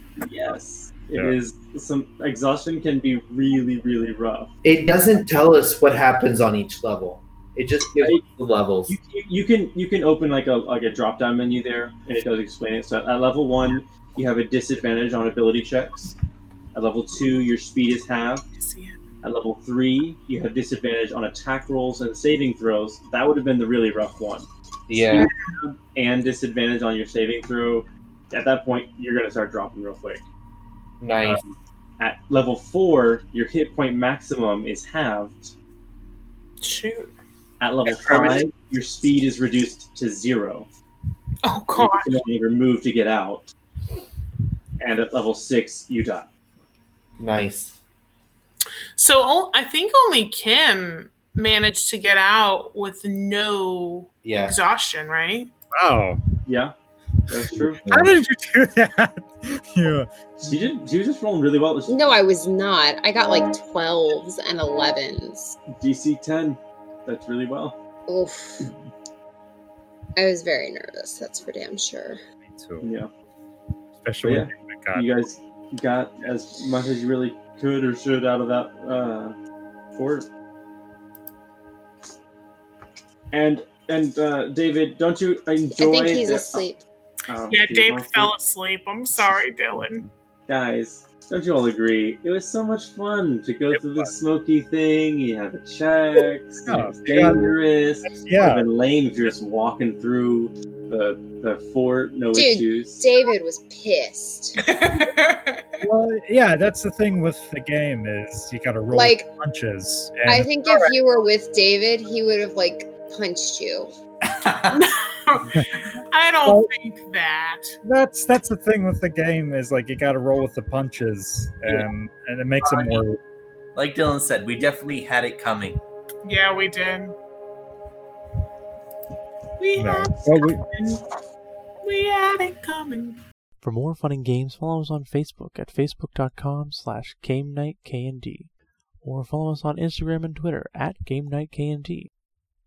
Yes, it Yeah. is. Some exhaustion can be really, really rough. It doesn't tell us what happens on each level. It just gives us the levels. You, you, you can you can open like a like a drop down menu there, and it does explain it. So at level one, you have a disadvantage on ability checks. At level two, your speed is halved. At level three, you have disadvantage on attack rolls and saving throws. That would have been the really rough one. Yeah. And disadvantage on your saving throw. At that point, you're gonna start dropping real quick. Uh, Nice. At level four, your hit point maximum is halved. Shoot. At level five, your speed is reduced to zero. Oh You God. can only move to get out. And at level six, you die. Nice. So o- I think only Kim managed to get out with no Yeah. exhaustion, right? Wow, Yeah, that's true. how did you do that? yeah, She did. She was just rolling really well. It was No, I was not. I got like 12s and 11s. DC ten. That's really well. Oof. I was very nervous. That's for damn sure. me too. Yeah, Especially Yeah. when I got you guys got as much as you really could or should out of that uh, fort. And And uh, David, don't you enjoy? I think he's the- asleep. Oh, Yeah, he's Dave awesome. fell asleep. I'm sorry, Dylan. Guys, don't you all agree? It was so much fun to go through the smoky thing. You have a check. Yeah, it's dangerous. Yeah. Would've been lame if you're just walking through the the fort, no Dude, issues. David was pissed. Well, yeah, that's the thing with the game is you got to roll Like, punches. I think if you were with David, he would have like punched you. I don't think that. that's that's the thing with the game is like you got to roll with the punches, and and it makes Uh, it more. Like Dylan said, we definitely had it coming. Yeah, we did. We No. had it Well, we- coming. We had it coming. For more fun and games, follow us on Facebook at facebook.com slash game night KND, or follow us on Instagram and Twitter at game night KND.